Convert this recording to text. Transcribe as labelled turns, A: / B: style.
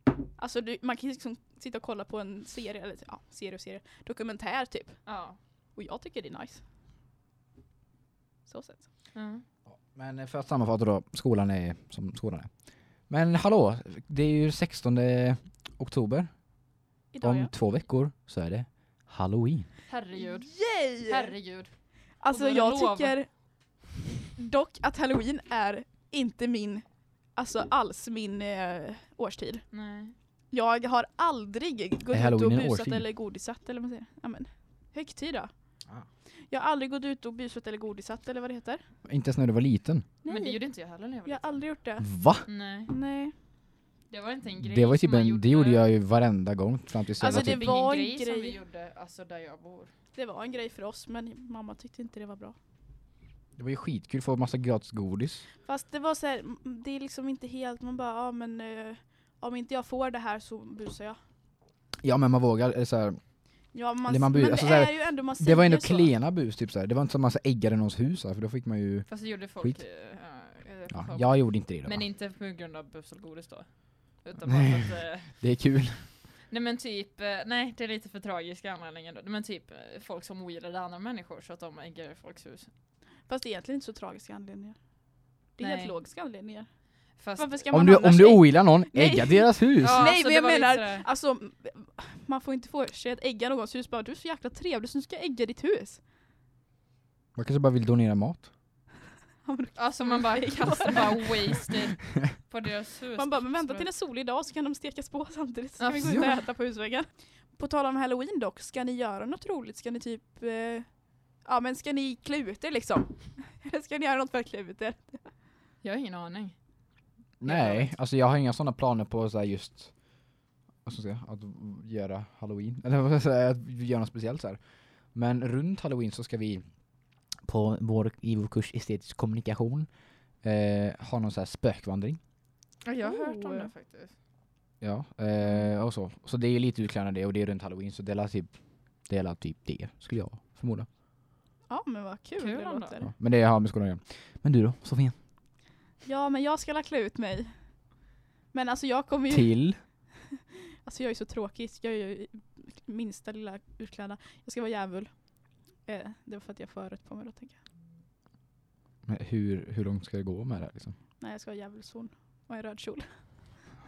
A: Alltså du, man kan ju liksom sitta och kolla på en serie, eller ja, serie och serie, dokumentär typ.
B: Ja.
A: Och jag tycker det är nice. Så sett.
B: Mm.
C: Men eh, för att sammanfatta då, skolan är som skolan är. Men hallå, det är ju 16 oktober.
A: Idag
C: Om
A: ja.
C: två veckor så är det halloween.
B: Herregud.
A: Yay!
B: Herregud.
A: Alltså
B: Och då är det
A: jag
B: lov.
A: tycker dock att halloween är inte min, alltså alls min eh, årstid.
B: Nej.
A: Jag har aldrig gått ut och
C: halloween en
A: busat
C: årstid?
A: eller godisat eller vad man säger. Ja, men, högtid då.
C: Ah.
A: Jag har aldrig gått ut och busat eller godisat eller vad det heter.
C: Inte ens när du var liten.
B: Men det gjorde inte jag heller när jag var
A: jag har
B: liten.
A: aldrig gjort det.
C: Va?
B: Nej.
A: Nej.
B: Det var inte en grej
C: Det, var ju
B: som
C: typ
B: man
C: en,
B: gjorde.
C: det gjorde jag ju varenda gång fram tills jag
A: Alltså,
C: var typ
A: det
B: ingen
A: var en
B: grej, som
A: grej.
B: vi gjorde alltså, där jag bor.
A: Det var en grej för oss men mamma tyckte inte det var bra.
C: Det var ju skitkul, få massa gratis godis.
A: Fast det var så här, m- det är liksom inte helt, man bara ja men eh, om inte jag får det här så busar jag.
C: Ja men man vågar, eller så här,
A: Ja, man,
C: Eller man bu-
A: men
C: alltså
A: det
C: så här,
A: är ju ändå, man
C: det var ändå
A: säger så.
C: klena bus typ så här. det var inte så massa äggar i någons hus här, för då fick man ju...
B: Fast det gjorde folk.
C: Skit.
B: eh, eh,
C: Ja,
B: folk.
C: jag gjorde inte det då.
B: Men
C: va?
B: inte på grund av bus och godis då. Utan bara
C: Nej.
B: för att, eh,
C: Det är kul.
B: Nej men typ, eh, nej det är lite för tragiska anledningar då. Men typ eh, folk som ogillade andra människor så att de äggar i folks hus.
A: Fast det är egentligen inte så tragiska anledningar. Det är
B: Nej.
A: helt logiska anledningar.
B: Fast,
A: Varför ska man
C: Om du,
A: annars
C: om du
A: ägg-
C: ogillar någon,
A: Nej.
C: ägga deras hus!
B: Ja,
A: Nej
B: så
A: men
B: det
A: jag
B: var lite
A: menar,
B: sådär.
A: alltså m- man får inte få sig att ägga någons hus bara du är så jäkla trevlig så nu ska jag ägga ditt hus.
C: Man kanske bara vill donera mat.
B: Alltså man bara kastar bara wasted på deras hus.
A: Man bara men vänta till en solig dag så kan de stekas på samtidigt så ska vi gå ut och
B: Absolut.
A: äta på husväggen. På tal om halloween dock, ska ni göra något roligt? Ska ni typ eh, Ja men ska ni klä ut er liksom? Eller ska ni göra något för att klä ut er?
B: Jag har ingen aning.
C: Nej, alltså jag har inga sådana planer på så här just vad ska jag säga, att v- göra halloween, eller vad ska jag säga, att göra något speciellt så här. Men runt halloween så ska vi på vår, i vår kurs estetisk kommunikation eh, ha någon så här spökvandring.
B: Ja, Jag har hört om
A: Oh.
B: det faktiskt.
C: Ja, eh, och så. Så det är ju lite utklädande det och det är runt halloween så det är typ det, är typ det skulle jag förmoda.
A: Ja men vad kul,
B: Kul
A: det
B: ändå.
A: låter.
C: Ja, men det har med skolan att göra. Men du då, Sofia?
A: Ja men jag ska la klä ut mig. Men alltså jag kommer ju,
C: Till?
A: alltså jag är så tråkig, jag är ju minsta lilla utklädda. Jag ska vara djävul. Eh, det var för att jag förut på mig då tänker jag.
C: Men hur, hur långt ska det gå med det här liksom?
A: Nej jag ska vara djävulshorn och en röd kjol.